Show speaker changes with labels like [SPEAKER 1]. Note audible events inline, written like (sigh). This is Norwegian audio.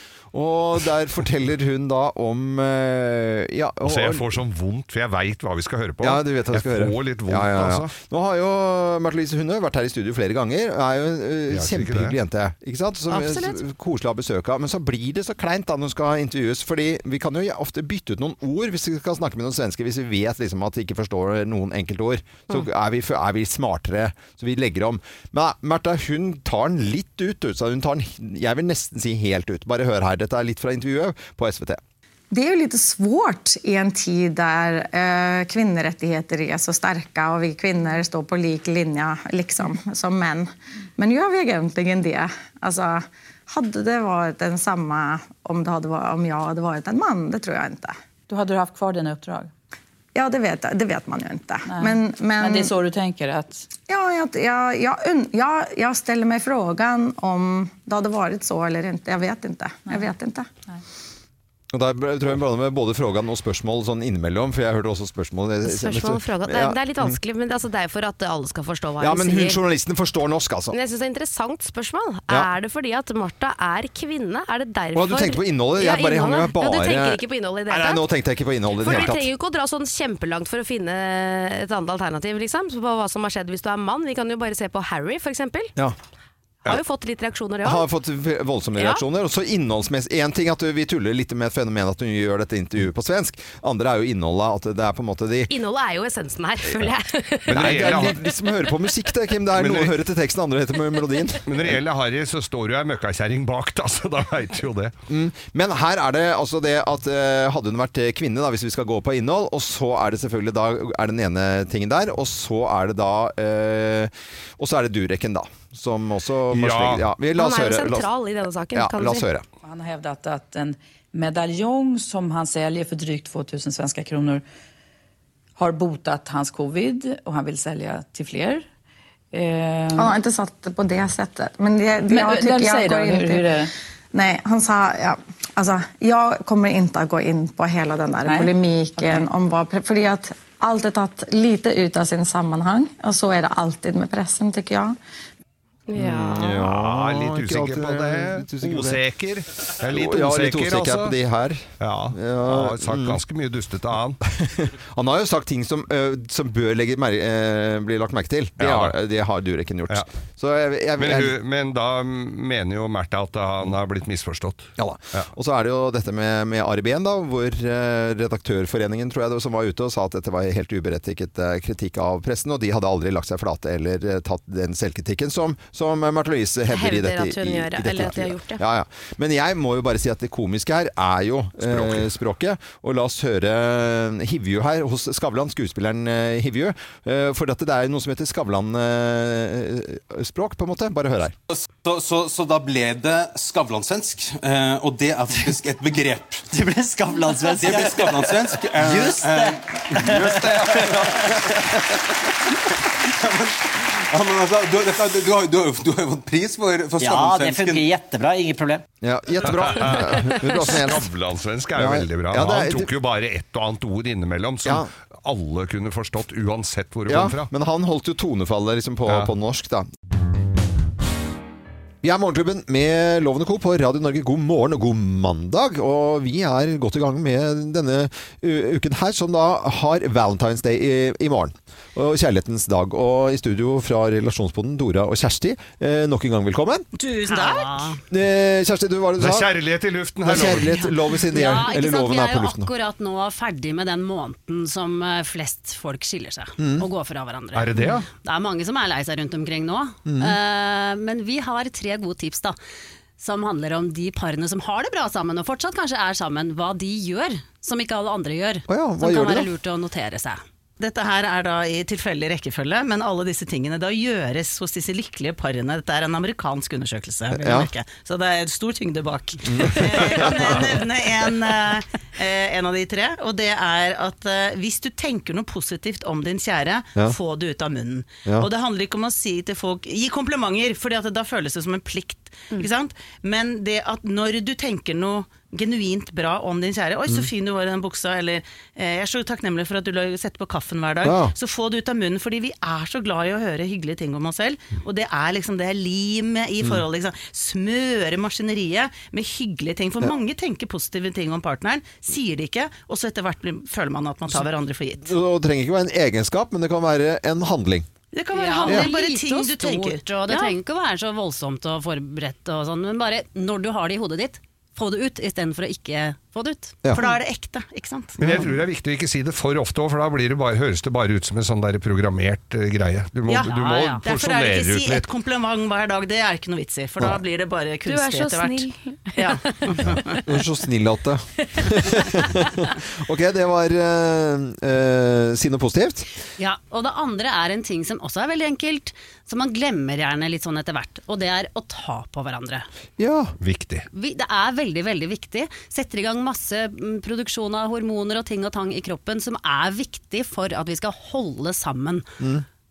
[SPEAKER 1] Og der forteller hun da om eh, ja,
[SPEAKER 2] Altså,
[SPEAKER 1] og-
[SPEAKER 2] jeg får sånn vondt, for jeg veit hva vi skal høre på.
[SPEAKER 1] Ja, du vet hva du
[SPEAKER 2] jeg
[SPEAKER 1] skal høre.
[SPEAKER 2] får litt vondt,
[SPEAKER 1] Ja, ja, ja.
[SPEAKER 2] altså.
[SPEAKER 1] Nå har jo Märtha Louise Hunde vært her i studio flere ganger. Er jo en eh,
[SPEAKER 2] Ja, sikkert
[SPEAKER 1] kjempehyggelig jente. Ikke sant? Som er
[SPEAKER 3] Absolutt.
[SPEAKER 1] s- koselig å ha besøk av. Men så blir det så kleint da når hun skal intervjues. Fordi vi kan jo ofte bytte ut noen ord hvis vi skal snakke med noen svensker. Hvis vi vet liksom at de ikke forstår noen enkeltord, så er vi, er vi smartere. Så vi legger om. Men Märtha, hun tar den litt ut. du. Så hun tar den, jeg vil nesten si helt ut. Bare hør her. Dette er litt fra intervjuet på SVT.
[SPEAKER 4] Det är ju lite svårt i en tid där eh, kvinnorättigheter är så starka och vi kvinnor står på lik linje liksom, som män. Men gör vi egentligen det? Alltså, hade det varit en samma om, det hade varit, om jag hade varit en man? Det tror jag inte.
[SPEAKER 5] Då hade du haft kvar dina uppdrag?
[SPEAKER 4] Ja, det vet, det vet man ju inte.
[SPEAKER 5] Nej.
[SPEAKER 4] Men, men,
[SPEAKER 5] det är så du tänker? Att,
[SPEAKER 4] Ja, jag, jag, jag, und- jag, jag ställer mig frågan om det hade varit så eller inte. Jag vet inte. Jag vet inte.
[SPEAKER 1] Og Der tror jeg hun blander med både frågan og spørsmål sånn innimellom, for jeg hørte også spørsmål.
[SPEAKER 3] Spørsmål og fråga. Det, er- det er litt vanskelig, men altså, det er jo for at alle skal forstå
[SPEAKER 1] Mm.
[SPEAKER 3] hva
[SPEAKER 1] Ja,
[SPEAKER 3] hun
[SPEAKER 1] men hun
[SPEAKER 3] sier.
[SPEAKER 1] journalisten forstår norsk, altså.
[SPEAKER 3] Men jeg synes det er et interessant spørsmål.
[SPEAKER 1] Ja.
[SPEAKER 3] Er det fordi at Martha er kvinne? Er det derfor
[SPEAKER 1] Å, du tenkte på innholdet? Jeg bare hang meg bare
[SPEAKER 3] Ja, du tenker ikke på innholdet i det
[SPEAKER 1] Nei, nei,
[SPEAKER 3] hele
[SPEAKER 1] nå
[SPEAKER 3] tatt?
[SPEAKER 1] tenkte jeg ikke på innholdet i
[SPEAKER 3] For
[SPEAKER 1] det
[SPEAKER 3] Vi
[SPEAKER 1] hele
[SPEAKER 3] trenger
[SPEAKER 1] tatt.
[SPEAKER 3] jo ikke å dra sånn kjempelangt for å finne et annet alternativ, liksom. På hva som har skjedd hvis du er mann. Vi kan jo bare se på Harry, for eksempel.
[SPEAKER 1] Ja.
[SPEAKER 3] Har jo fått litt reaksjoner, det
[SPEAKER 1] Har
[SPEAKER 3] òg.
[SPEAKER 1] fått voldsomme
[SPEAKER 3] Ja.
[SPEAKER 1] reaksjoner. Og så innholdsmessig Én ting at vi tuller litt med fenomenet at hun gjør dette intervjuet på svensk. Andre er jo innholdet, at det er på en måte de
[SPEAKER 3] Innholdet er jo essensen her, føler jeg.
[SPEAKER 2] Men
[SPEAKER 1] Nei, det er
[SPEAKER 2] reelle-
[SPEAKER 1] litt de som hører på musikk, det, Kim. Det er
[SPEAKER 2] Men
[SPEAKER 1] noen
[SPEAKER 2] det-
[SPEAKER 1] hører til teksten, andre heter melodien.
[SPEAKER 2] Men når det gjelder Harry, så står jo ei møkkakjerring bak, da, så da veit du jo det.
[SPEAKER 1] Men her er det altså det at eh, hadde hun vært eh, kvinne, da, hvis vi skal gå på innhold, og så er det selvfølgelig da er den ene tingen der, og så er det da eh, Og så er det Dureken, da. Som også må
[SPEAKER 2] Ja.
[SPEAKER 1] slegge- ja vi, la
[SPEAKER 3] Han
[SPEAKER 1] oss
[SPEAKER 3] er jo
[SPEAKER 1] høre. La oss-
[SPEAKER 3] sentral i denne saken,
[SPEAKER 1] Ja,
[SPEAKER 3] kan
[SPEAKER 1] la
[SPEAKER 3] du
[SPEAKER 1] oss
[SPEAKER 3] si.
[SPEAKER 1] høre.
[SPEAKER 5] han har hävdat att en medaljong som han säljer för drygt 2000 svenska kronor har botat hans covid och han vill sälja till fler. Eh,
[SPEAKER 4] Han har inte satt det på det sättet. Men det, det
[SPEAKER 5] Men,
[SPEAKER 4] jag tycker
[SPEAKER 5] den
[SPEAKER 4] jag
[SPEAKER 5] säger
[SPEAKER 4] går
[SPEAKER 5] då,
[SPEAKER 4] in
[SPEAKER 5] hur-
[SPEAKER 4] till-
[SPEAKER 5] hur är det?
[SPEAKER 4] Nej, han sa... Ja, altså, alltså, jag kommer inte att gå in på hela den där
[SPEAKER 5] Nej.
[SPEAKER 4] polemiken om vad... För att Allt är tagit lite ut av sin sammanhang och så är det alltid med pressen tycker jag.
[SPEAKER 3] Ja.
[SPEAKER 2] Ja,
[SPEAKER 1] ikke
[SPEAKER 2] litt usikker på
[SPEAKER 1] alltid, litt
[SPEAKER 2] det.
[SPEAKER 1] usikker på
[SPEAKER 2] Oseker. Jeg er
[SPEAKER 1] Ja,
[SPEAKER 2] litt
[SPEAKER 1] litt
[SPEAKER 2] oseker,
[SPEAKER 1] ossikker
[SPEAKER 2] altså.
[SPEAKER 1] på de her. mm.
[SPEAKER 2] Ja, jeg har sagt ganske mye dustete av han.
[SPEAKER 1] (laughs) Han har jo sagt ting som, ø, som bør legge, mer, ø, bli lagt merke til. Det
[SPEAKER 2] Ja.
[SPEAKER 1] har, det har Dureken gjort.
[SPEAKER 2] Ja.
[SPEAKER 1] Så jeg, jeg, jeg,
[SPEAKER 2] Men, hun, men da mener jo Märtha at han har blitt misforstått.
[SPEAKER 1] Ja da.
[SPEAKER 2] Ja.
[SPEAKER 1] Og så er det jo dette med, med Arben, da, hvor eh, redaktørforeningen tror jeg det, var, som var ute og sa at dette var helt uberettiget eh, kritikk av pressen, og de hadde aldri lagt seg flate eller eh, tatt den selvkritikken som, som Märtha Louise hevder, i
[SPEAKER 3] Hevder
[SPEAKER 1] dette.
[SPEAKER 3] at hun
[SPEAKER 1] i,
[SPEAKER 3] gjør,
[SPEAKER 1] i dette
[SPEAKER 3] eller at de har
[SPEAKER 1] intervjuet.
[SPEAKER 3] gjort det.
[SPEAKER 1] Ja, ja. Men jeg må jo bare si at det komiske her er jo eh, språket. Og la oss høre eh, Hivju her hos Skavlan, skuespilleren eh, Hivju. Eh, for dette, det er jo noe som heter Skavlan-språk, på en måte. Bare hør her.
[SPEAKER 6] Så, så, så da ble det skavlansvensk, eh, og det er faktisk et
[SPEAKER 7] (laughs)
[SPEAKER 6] begrep.
[SPEAKER 7] Du ble skavlansvensk.
[SPEAKER 6] Det ble skavlansvensk. eh,
[SPEAKER 7] Just det.
[SPEAKER 6] eh, just det, ja. Ja, men altså, du, dette, du, du, har, du, har, jo- du har jo fått pris for, for
[SPEAKER 7] Ja, det funker
[SPEAKER 6] skavlansvensken.
[SPEAKER 7] jättebra. Inget problem.
[SPEAKER 1] Ja, Jettebra.
[SPEAKER 2] Skavlansvensk er jo
[SPEAKER 1] Ja,
[SPEAKER 2] veldig bra.
[SPEAKER 1] ja, det er-
[SPEAKER 2] han tok jo bare ett og annet ord innimellom som alle kunne forstått, uansett hvor det
[SPEAKER 1] Ja,
[SPEAKER 2] kom fra.
[SPEAKER 1] men han holdt jo tonefallet liksom på,
[SPEAKER 2] Ja.
[SPEAKER 1] på norsk, da. Vi er Morgenklubben med Lovende Co. på Radio Norge. God morgen og god mandag. Og vi er godt i gang med denne u- uken her, som da har Valentine's Day i, i morgen. Og kjærlighetens dag. Og i studio fra relasjonsbonden Dora og Kjersti, eh, nok en gang velkommen.
[SPEAKER 8] Tusen takk.
[SPEAKER 1] Eh, Kjersti, du, hva var det du
[SPEAKER 2] Det er
[SPEAKER 1] sa?
[SPEAKER 2] kjærlighet i
[SPEAKER 1] Det
[SPEAKER 2] luften her
[SPEAKER 1] er
[SPEAKER 2] nå.
[SPEAKER 1] kjærlighet. Love is in the
[SPEAKER 8] Ja,
[SPEAKER 1] air.
[SPEAKER 8] ikke
[SPEAKER 1] Eller
[SPEAKER 8] sant? Vi
[SPEAKER 1] loven er
[SPEAKER 8] er
[SPEAKER 1] på
[SPEAKER 8] jo
[SPEAKER 1] luften. nå.
[SPEAKER 8] akkurat nå ferdig med den måneden som eh, flest folk skiller seg
[SPEAKER 1] Mm.
[SPEAKER 8] og går fra hverandre. Mm.
[SPEAKER 2] Er det det, ja?
[SPEAKER 8] Det er mange som er lei seg rundt omkring nå,
[SPEAKER 1] Mm.
[SPEAKER 8] Eh, men vi har tre gode tips da. Som handler om de parene som har det bra sammen og fortsatt kanskje er sammen, hva de gjør som ikke alle andre gjør.
[SPEAKER 1] Å ja,
[SPEAKER 8] som
[SPEAKER 1] hva
[SPEAKER 8] kan
[SPEAKER 1] gjør de
[SPEAKER 8] være
[SPEAKER 1] da?
[SPEAKER 8] lurt å notere seg.
[SPEAKER 9] Dette her er da i tilfeldig rekkefølge, men alle disse tingene da gjøres hos disse lykkelige parene. Dette er en amerikansk undersøkelse, vil jeg
[SPEAKER 1] Ja.
[SPEAKER 9] merke. så det er stor tyngde bak. (laughs) Eh, Jeg kan nevne en, eh, en av de tre, og det er at eh, hvis du tenker noe positivt om din kjære,
[SPEAKER 1] Ja.
[SPEAKER 9] få det ut av munnen.
[SPEAKER 1] Ja.
[SPEAKER 9] Og det handler ikke om å si til folk Gi komplimenter, for da føles det som en plikt. Ikke sant? Men det at når du tenker noe genuint bra om din kjære Oi,
[SPEAKER 1] Mm.
[SPEAKER 9] så fin du var i den buksa, eller eh, Jeg er så takknemlig for at du la- setter på kaffen hver dag.
[SPEAKER 1] Ja.
[SPEAKER 9] Så få det ut av munnen, fordi vi er så glad i å høre hyggelige ting om oss selv. Og det er liksom det er limet
[SPEAKER 2] Mm.
[SPEAKER 9] i forholdet. Liksom. Smøre maskineriet med hyggelige ting. For mange tenker positive ting om partneren, sier det ikke, og så etter hvert blir, føler man at man tar hverandre for gitt.
[SPEAKER 1] Det trenger ikke være en egenskap, men det kan være en handling.
[SPEAKER 9] Det kan være
[SPEAKER 8] Ja,
[SPEAKER 9] handling,
[SPEAKER 8] og
[SPEAKER 9] bare
[SPEAKER 8] lite
[SPEAKER 9] ting
[SPEAKER 8] og
[SPEAKER 9] du
[SPEAKER 8] stort,
[SPEAKER 9] tenker.
[SPEAKER 8] Og det
[SPEAKER 9] Ja.
[SPEAKER 8] trenger ikke å være så voldsomt og forberedt og sånn, men bare når du har det i hodet ditt, få det ut istedenfor å ikke få det ut.
[SPEAKER 1] Ja.
[SPEAKER 9] For da er det ekte, ikke sant?
[SPEAKER 2] Men jeg tror det er viktig å ikke si det for ofte òg, for da blir det bare, høres det bare ut som en sånn der programmert eh, greie. Du må,
[SPEAKER 9] Ja.
[SPEAKER 2] du må
[SPEAKER 8] Ja, ja.
[SPEAKER 9] Derfor er det
[SPEAKER 2] porsjonere
[SPEAKER 9] ikke
[SPEAKER 2] ut
[SPEAKER 9] si et
[SPEAKER 2] litt.
[SPEAKER 9] kompliment hver dag, det er ikke noe vits i. For da blir det bare
[SPEAKER 3] Du er
[SPEAKER 9] kunstig
[SPEAKER 3] så
[SPEAKER 9] etter hvert.
[SPEAKER 3] snill.
[SPEAKER 9] Ja.
[SPEAKER 2] (laughs)
[SPEAKER 1] Du er så snill at det Ok, det var eh, eh, si noe positivt.
[SPEAKER 8] Ja, og det andre er en ting som også er veldig enkelt, som man glemmer gjerne litt sånn etter hvert, og det er å ta på hverandre.
[SPEAKER 1] Ja.
[SPEAKER 2] Viktig.
[SPEAKER 8] Vi, det er veldig, veldig viktig. Setter i gang masse mm, produksjon av hormoner og ting og tang i kroppen som er viktig for at vi skal holde sammen.
[SPEAKER 9] Mm.